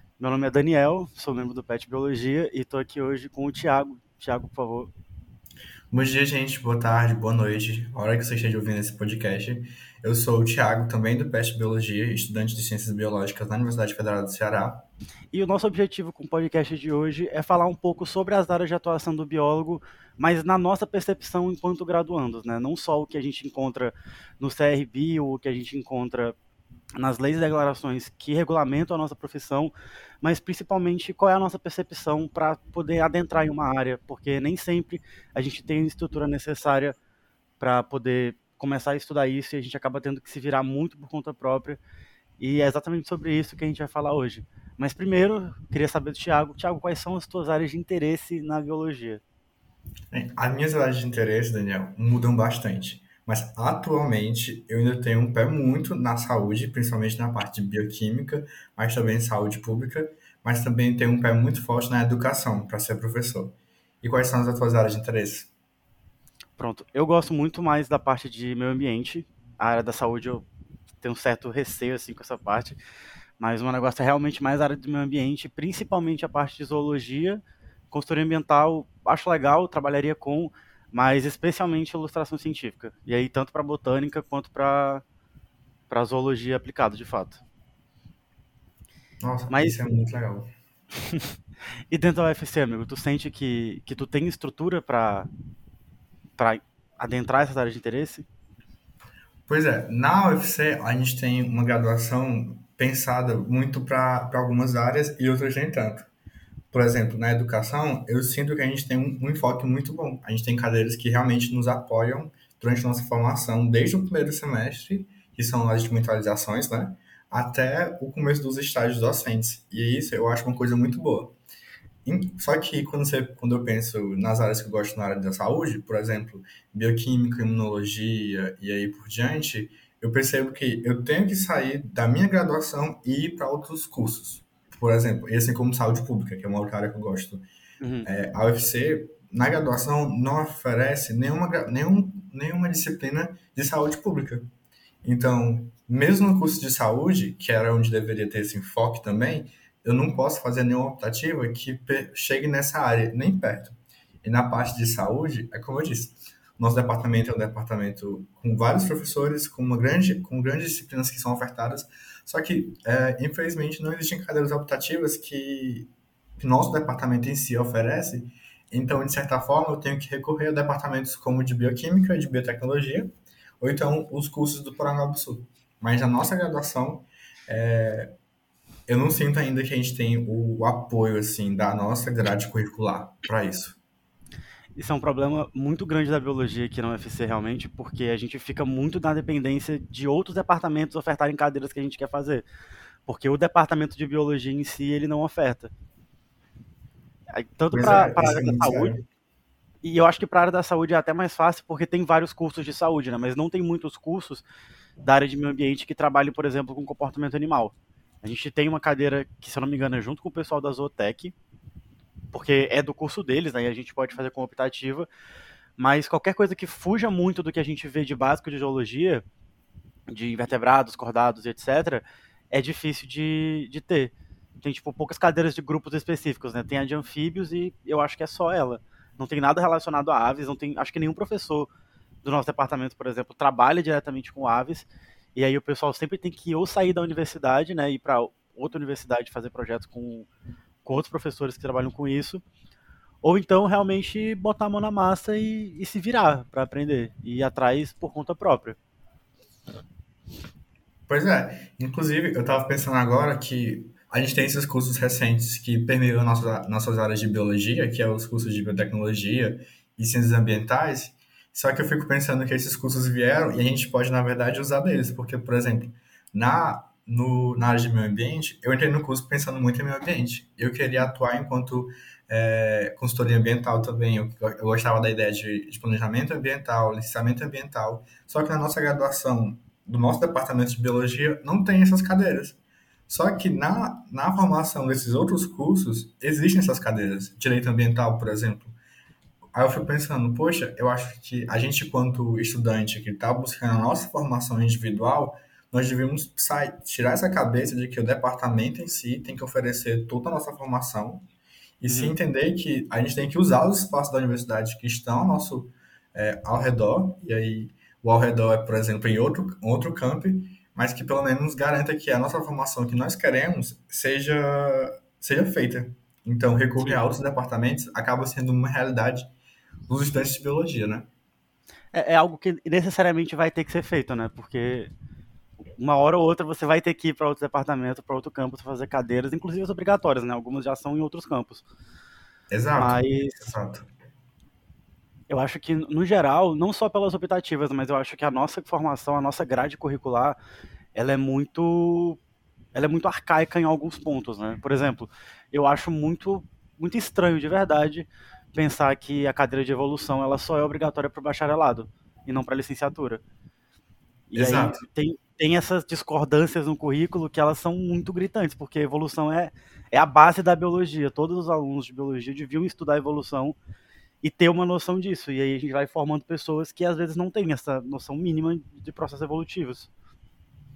Meu nome é Daniel, sou membro do PET Biologia e estou aqui hoje com o Tiago. Tiago, por favor. Bom dia, gente. Boa tarde, boa noite. A hora que você esteja ouvindo esse podcast. Eu sou o Tiago, também do PET Biologia, estudante de Ciências Biológicas na Universidade Federal do Ceará. E o nosso objetivo com o podcast de hoje é falar um pouco sobre as áreas de atuação do biólogo, mas na nossa percepção enquanto graduandos, né? Não só o que a gente encontra no CRB ou o que a gente encontra nas leis e declarações que regulamentam a nossa profissão, mas principalmente qual é a nossa percepção para poder adentrar em uma área, porque nem sempre a gente tem a estrutura necessária para poder começar a estudar isso e a gente acaba tendo que se virar muito por conta própria. E é exatamente sobre isso que a gente vai falar hoje. Mas primeiro, queria saber do Tiago. Tiago, quais são as tuas áreas de interesse na biologia? As minhas áreas de interesse, Daniel, mudam bastante. Mas atualmente eu ainda tenho um pé muito na saúde, principalmente na parte de bioquímica, mas também saúde pública, mas também tenho um pé muito forte na educação para ser professor. E quais são as tuas áreas de interesse? Pronto, eu gosto muito mais da parte de meio ambiente. A área da saúde eu tenho um certo receio assim com essa parte, mas o negócio é realmente mais a área do meio ambiente, principalmente a parte de zoologia, consultoria ambiental, acho legal, trabalharia com, mas especialmente ilustração científica. E aí, tanto para botânica quanto para para zoologia aplicada, de fato. Nossa, mas... isso é muito legal. e dentro da UFC, amigo, tu sente que, que tu tem estrutura para para adentrar essas áreas de interesse? Pois é, na UFC a gente tem uma graduação pensada muito para algumas áreas e outras nem tanto por exemplo, na educação, eu sinto que a gente tem um, um, enfoque muito bom. A gente tem cadeiras que realmente nos apoiam durante nossa formação, desde o primeiro semestre, que são as instrumentalizações, né? Até o começo dos estágios docentes. E isso eu acho uma coisa muito boa. Só que quando, você, quando eu penso nas áreas que eu gosto na área da saúde, por exemplo, bioquímica, imunologia e aí por diante, eu percebo que eu tenho que sair da minha graduação e ir para outros cursos por exemplo, e assim como saúde pública, que é uma outra área que eu gosto. Uhum. É, a UFC, na graduação, não oferece nenhuma, nenhum, nenhuma disciplina de saúde pública. Então, mesmo no curso de saúde, que era onde deveria ter esse enfoque também, eu não posso fazer nenhuma optativa que chegue nessa área, nem perto. E na parte de saúde, é como eu disse, nosso departamento é um departamento com vários professores, com uma grande, com grandes disciplinas que são ofertadas, só que, é, infelizmente, não existem cadeiras optativas que, que nosso departamento em si oferece. Então, de certa forma, eu tenho que recorrer a departamentos como de bioquímica, de biotecnologia, ou então os cursos do Porangabu Sul. Mas na nossa graduação, é, eu não sinto ainda que a gente tem o apoio assim da nossa grade curricular para isso. Isso é um problema muito grande da biologia aqui na UFC, realmente, porque a gente fica muito na dependência de outros departamentos ofertarem cadeiras que a gente quer fazer. Porque o departamento de biologia em si, ele não oferta. Tanto para é, a área da saúde, sério. e eu acho que para a área da saúde é até mais fácil, porque tem vários cursos de saúde, né? Mas não tem muitos cursos da área de meio ambiente que trabalhem, por exemplo, com comportamento animal. A gente tem uma cadeira que, se eu não me engano, é junto com o pessoal da Zootech, porque é do curso deles, né? A gente pode fazer com optativa. Mas qualquer coisa que fuja muito do que a gente vê de básico de geologia, de invertebrados, cordados e etc., é difícil de, de ter. Tem, tipo, poucas cadeiras de grupos específicos, né? Tem a de anfíbios e eu acho que é só ela. Não tem nada relacionado a aves, não tem, acho que nenhum professor do nosso departamento, por exemplo, trabalha diretamente com aves. E aí o pessoal sempre tem que ou sair da universidade, né, ir para outra universidade fazer projetos com com outros professores que trabalham com isso, ou então realmente botar a mão na massa e, e se virar para aprender e ir atrás por conta própria. Pois é, inclusive eu estava pensando agora que a gente tem esses cursos recentes que permeiam nossas, nossas áreas de biologia, que é os cursos de biotecnologia e ciências ambientais, só que eu fico pensando que esses cursos vieram e a gente pode, na verdade, usar deles, porque, por exemplo, na no, na área de meio ambiente, eu entrei no curso pensando muito em meio ambiente. Eu queria atuar enquanto é, consultoria ambiental também. Eu, eu gostava da ideia de, de, planejamento ambiental, licenciamento ambiental. Só que na nossa graduação, do nosso departamento de biologia, não tem essas cadeiras. Só que na, na formação desses outros cursos, existem essas cadeiras. Direito ambiental, por exemplo. Aí eu fico pensando, poxa, eu acho que a gente, quanto estudante que está buscando a nossa formação individual, nós devemos sair, tirar essa cabeça de que o departamento em si tem que oferecer toda a nossa formação e uhum. se entender que a gente tem que usar os espaços da universidade que estão ao nosso é, ao redor, e aí o ao redor é, por exemplo, em outro, outro campo, mas que pelo menos garanta que a nossa formação que nós queremos seja, seja feita. Então, recorrer a outros departamentos acaba sendo uma realidade dos estudantes de biologia, né? É, é algo que necessariamente vai ter que ser feito, né? Porque uma hora ou outra você vai ter que ir para outro departamento, para outro campus, fazer cadeiras, inclusive as obrigatórias, né? Algumas já são em outros campos. Exato. Mas exato. eu acho que, no geral, não só pelas optativas, mas eu acho que a nossa formação, a nossa grade curricular, ela é muito ela é muito arcaica em alguns pontos, né? Por exemplo, eu acho muito muito estranho de verdade pensar que a cadeira de evolução ela só é obrigatória para o bacharelado e não para a licenciatura. E Exato. aí tem, tem essas discordâncias no currículo que elas são muito gritantes, porque a evolução é, é a base da biologia. Todos os alunos de biologia deviam estudar evolução e ter uma noção disso. E aí a gente vai formando pessoas que às vezes não têm essa noção mínima de processos evolutivos.